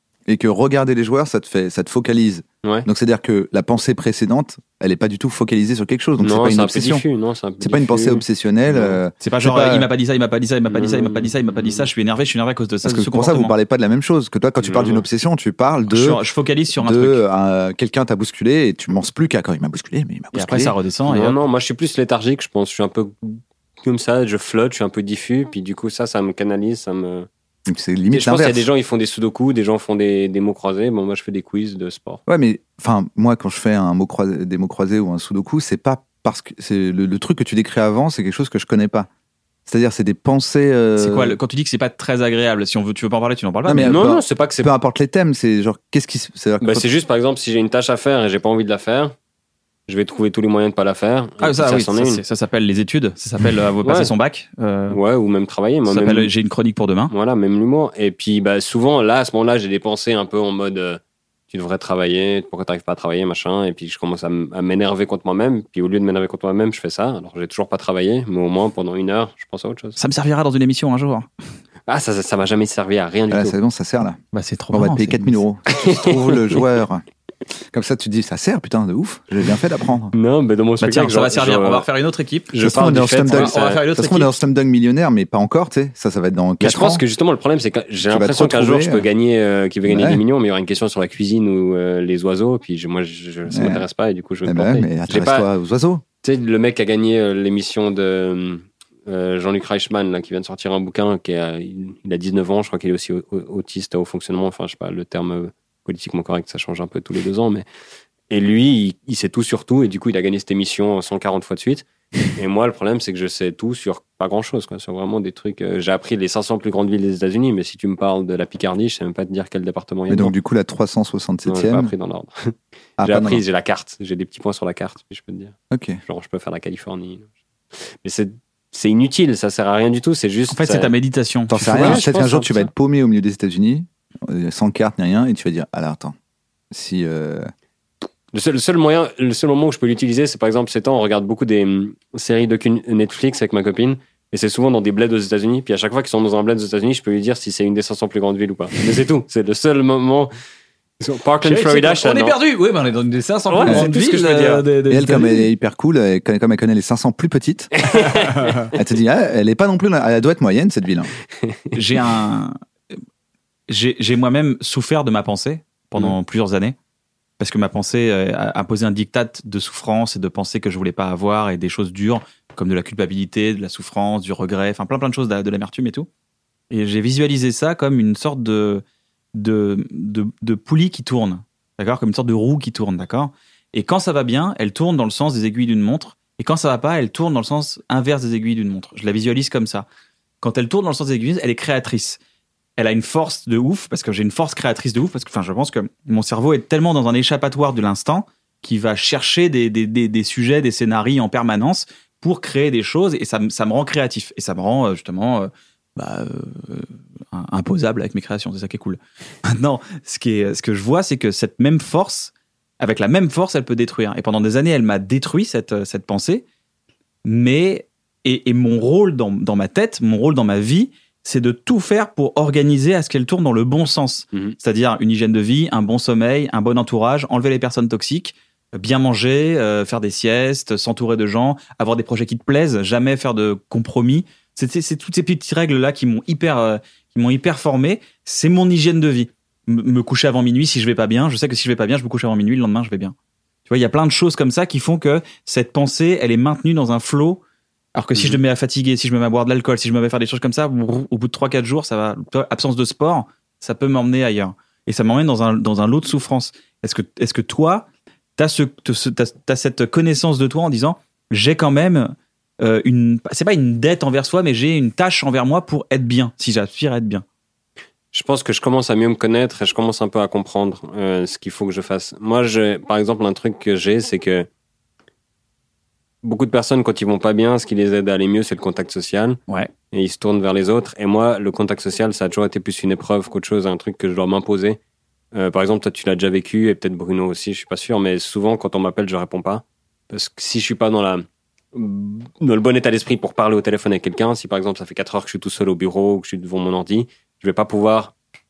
et que regarder les joueurs, ça te fait, ça te focalise. Ouais. Donc, c'est-à-dire que la pensée précédente, elle n'est pas du tout focalisée sur quelque chose. Donc, c'est non, pas c'est une un peu obsession. diffus. Non, c'est un peu C'est pas une diffus. pensée obsessionnelle. Non. euh, c'est pas genre, c'est pas- euh, il m'a pas dit ça, il m'a pas dit ça, il m'a pas dit ça, il m'a pas dit ça, il m'a pas dit ça. Mm. Je suis énervé, je suis énervé à cause de ça. parce de que ce pour ça, vous comportement. parlez pas de la même chose. Que toi, quand tu parles Non. d'une obsession, tu parles de. Je, je focalise sur un de, truc. euh, quelqu'un t'a bousculé et tu penses plus qu'à quand il m'a bousculé, mais il m'a Et bousculé. après, ça redescend. et Non, hop. non, moi je suis plus léthargique, je pense. Je suis un peu comme ça, je flotte, je suis un peu diffus. Puis du coup, ça, ça me canalise, ça me. Donc c'est Et limite je pense qu'il y a l'inverse. des gens, ils font des sudoku, des gens font des, des mots croisés. Bon, moi, je fais des quiz de sport. Ouais, mais enfin, moi, quand je fais un mot croisé, des mots croisés ou un sudoku, c'est pas parce que c'est le, le truc que tu décris avant, c'est quelque chose que je connais pas. C'est-à-dire, c'est des pensées. euh, C'est quoi le- Quand tu dis que c'est pas très agréable, si on veut, tu veux pas en parler, tu n'en parles pas. Non, mais- mais- non, bah, non, c'est pas que c'est. Peu importe les thèmes, c'est genre qu'est-ce qui. se- c'est-à-dire que Bah, quand- c'est juste, par exemple, si j'ai une tâche à faire et j'ai pas envie de la faire, je vais trouver tous les moyens de pas la faire. Et Ah, puis ça, oui, c'en ça, est c'est- ça s'appelle les études. Ça s'appelle euh, passer Ouais. son bac. euh, une. Ouais, ou même travailler. Moi, ça s'appelle même... j'ai une chronique pour demain. Voilà, même l'humour. Et puis, bah, souvent, là, à ce moment-là, j'ai des pensées un peu en mode euh, tu devrais travailler, pourquoi t'arrives pas à travailler, machin. Et puis, je commence à m- à m'énerver contre moi-même. Puis, au lieu de m'énerver contre moi-même, je fais ça. Alors, j'ai toujours pas travaillé, mais au moins, pendant une heure, je pense à autre chose. Ça me servira dans une émission un jour. Ah, ça, ça, ça m'a jamais servi à rien du Ah, tout. c'est bon, ça sert là. Bah, c'est trop On va marrant, te payer c'est- 4000 euros. tu trouves le joueur. Comme ça, tu te dis, ça sert, putain, de ouf. J'ai bien fait d'apprendre. Non, mais dans mon Bah, tiens, spectacle, ça va je- servir. je- On va refaire une autre équipe. Je Ça se trouve, parle on est du en fait Slumdog, que On va ça- on va faire une Ça autre se trouve, on est équipe. dans Slumdog millionnaire, mais pas encore, tu sais. Ça, ça va être dans Mais 4 je pense ans. que justement le problème c'est que j'ai vas te l'impression qu'un jour retrouver, je peux euh, gagner, euh, qui veut gagner ouais. des millions, mais il y aura une question sur la cuisine ou euh, les oiseaux, puis je- moi je, je- ça Ouais. m'intéresse pas et du coup je vais Eh me ben, planter. mais J'ai pas, intéresse-toi aux oiseaux. tu sais le mec qui a gagné euh, l'émission de euh, Jean-Luc Reichmann là, qui vient de sortir un bouquin, qui a, il il a 19 ans, je crois qu'il est aussi au- au- autiste au fonctionnement, enfin je sais pas le terme euh, politiquement correct, ça change un peu tous les deux ans, mais et lui il, il sait tout sur tout et du coup il a gagné cette émission 140 fois de suite. Et moi, le problème, c'est que je sais tout sur pas grand chose, quoi. Sur vraiment des trucs. euh, j'ai appris les 500 plus grandes villes des États-Unis, mais si tu me parles de la Picardie, je sais même pas te dire quel département il y a. Mais donc, dedans. du coup, la Non, j'ai pas 367e. appris dans l'ordre. Ah, j'ai pas dans- appris, j'ai la carte. J'ai des petits points sur la carte, puis je peux te dire. Ok. Genre, je peux faire la Californie. Mais c'est, c'est inutile, ça sert à rien du tout. C'est juste. euh, En fait, ça- c'est ta méditation. T'en Tu sais fais- rien. ouais, je Peut-être qu'un pense, jour, hein, tu vas ça. être paumé au milieu des États-Unis, euh, sans carte ni rien, et tu vas dire Alors, attends, si. euh, Le seul, le seul moyen, le seul moment où je peux l'utiliser, c'est par exemple ces temps, on regarde beaucoup des hum, séries docu Netflix avec ma copine, et c'est souvent dans des bleds aux États-Unis. Puis à chaque fois qu'ils sont dans un bled aux États-Unis, je peux lui dire si c'est une des 500 plus grandes villes ou pas. Mais c'est tout. C'est le seul moment. Parkland, Chérie, Florida, c'est- je on est non. perdu. Oui, mais on est dans une des 500 Ouais, plus c'est grandes tout ce que je villes, veux dire. euh, de- de Et elle, comme elle l'Italie. est hyper cool, elle connaît, comme elle connaît les 500 plus petites, elle te dit, ah, elle est pas non plus, là- elle doit être moyenne cette ville. hein. j'ai un j'ai j'ai moi-même souffert de ma pensée pendant plusieurs années parce que ma pensée euh, a imposé un diktat de souffrance et de pensées que je voulais pas avoir et des choses dures comme de la culpabilité, de la souffrance, du regret, enfin plein plein de choses, de, la- de l'amertume et tout. Et j'ai visualisé ça comme une sorte de de, de, de poulie qui tourne, d'accord, comme une sorte de roue qui tourne, d'accord. Et quand ça va bien, elle tourne dans le sens des aiguilles d'une montre. Et quand ça va pas, elle tourne dans le sens inverse des aiguilles d'une montre. Je la visualise comme ça quand elle tourne dans le sens des aiguilles, elle est créatrice. Elle a une force de ouf, parce que j'ai une force créatrice de ouf, parce que enfin, je pense que mon cerveau est tellement dans un échappatoire de l'instant qu'il va chercher des, des, des, des sujets, des scénarios en permanence pour créer des choses, et ça, me- ça me rend créatif, et ça me rend euh, justement euh, bah, euh, un- imposable avec mes créations, c'est ça qui est cool. Maintenant, ce, qui est, ce que je vois, c'est que cette même force, avec la même force, elle peut détruire. Et pendant des années, elle m'a détruit cette, euh, cette pensée, mais et, et mon rôle dans, dans ma tête, mon rôle dans ma vie, c'est de tout faire pour organiser à ce qu'elle tourne dans le bon sens. Mhm. C'est-à-dire une hygiène de vie, un bon sommeil, un bon entourage, enlever les personnes toxiques, bien manger, euh, faire des siestes, s'entourer de gens, avoir des projets qui te plaisent, jamais faire de compromis. C'est- C'est c'est toutes ces petites règles-là qui m'ont hyper, euh, qui m'ont hyper formé. C'est mon hygiène de vie. M- me coucher avant minuit si je vais pas bien. Je sais que si je vais pas bien, je me couche avant minuit, le lendemain, je vais bien. Tu vois, il y a plein de choses comme ça qui font que cette pensée, elle est maintenue dans un flot. Alors que si Mhm. je me mets à fatiguer, si je me mets à boire de l'alcool, si je me mets à faire des choses comme ça, brrr, au bout de 3-4 jours, ça va. toi, Absence de sport, ça peut m'emmener ailleurs. Et ça m'emmène dans un, dans un lot de souffrance. Est-ce que, est que toi, tu as, cette connaissance de toi en disant j'ai quand même euh, une. C'est pas une dette envers soi, mais j'ai une tâche envers moi pour être bien, si j'aspire à être bien. je pense que je commence à mieux me connaître et je commence un peu à comprendre euh, ce qu'il faut que je fasse. Moi, je, par exemple, un truc que j'ai, c'est que beaucoup de personnes, quand ils vont pas bien, ce qui les aide à aller mieux, c'est le contact social. Ouais. Et ils se tournent vers les autres. Et moi, le contact social, ça a toujours été plus une épreuve qu'autre chose, un truc que je dois m'imposer. Euh, par exemple, toi, tu l'as déjà vécu, et peut-être Bruno aussi, je suis pas sûr, mais souvent, quand on m'appelle, je réponds pas. Parce que si je suis pas dans la dans le bon état d'esprit pour parler au téléphone avec quelqu'un, si par exemple ça fait 4 heures que je suis tout seul au bureau ou que je suis devant mon ordi, je vais pas pouvoir